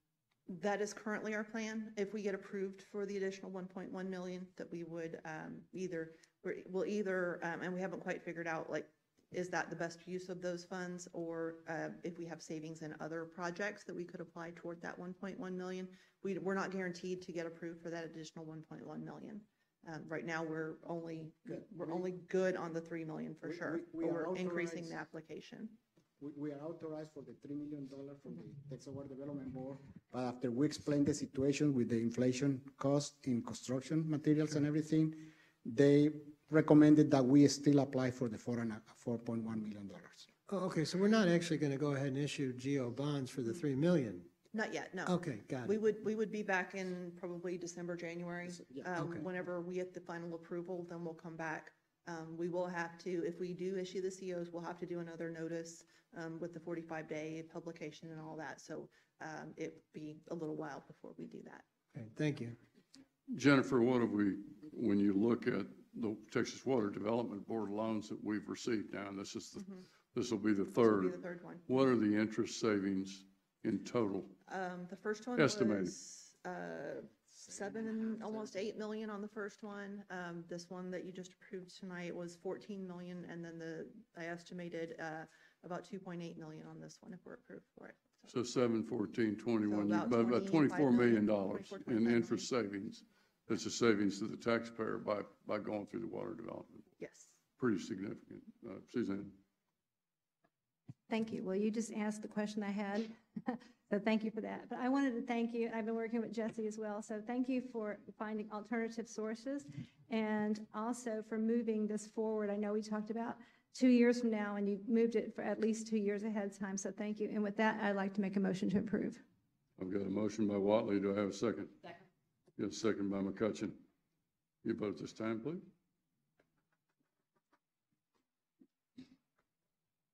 That is currently our plan. If we get approved for the additional one point one million, that we would um, either, we'll either, um, and we haven't quite figured out, like, is that the best use of those funds? Or uh, if we have savings in other projects that we could apply toward that one point one million? We, we're not guaranteed to get approved for that additional one point one million. Um, Right now, we're only, we're only good on the three million for We- sure. we- we but are We're increasing the authorized- application. We, we are authorized for the three million dollar from the Texas Water Development Board. But after we explained the situation with the inflation cost in construction materials and everything, they recommended that we still apply for the four and a, four point one million dollars. Oh, okay, so we're not actually going to go ahead and issue GO bonds for the 3 million? Not yet, no. Okay, got We it. would, we would be back in probably December, January. Um, Okay. Whenever we get the final approval, then we'll come back. Um, We will have to, if we do issue the COs, we'll have to do another notice um, with the 45-day publication and all that. So um, it'd be a little while before we do that. Okay, thank you. Jennifer, what have we, when you look at the Texas Water Development Board loans that we've received now, and this is, the this will be the This will be third. the third one. What are the interest savings in total? Um, The first one Estimated. was uh, seven, and almost 8 million on the first one. Um, This one that you just approved tonight was 14 million, and then the, I estimated uh, about 2.8 million on this one if we're approved for it. So seven, fourteen, twenty-one, So about about about 25 twenty-four million million, dollars 24, in 25 interest savings. That's a savings to the taxpayer by, by going through the water development. Yes. Pretty significant. Uh, Suzanne? Thank you. Well, you just asked the question I had, so thank you for that. But I wanted to thank you, I've been working with Jesse as well, so thank you for finding alternative sources and also for moving this forward. I know we talked about two years from now, and you moved it for at least two years ahead of time, so thank you. And with that, I'd like to make a motion to approve. I've got a motion by Whatley. Do I have a second? Second. Got a second by McCutcheon. You vote this time, please.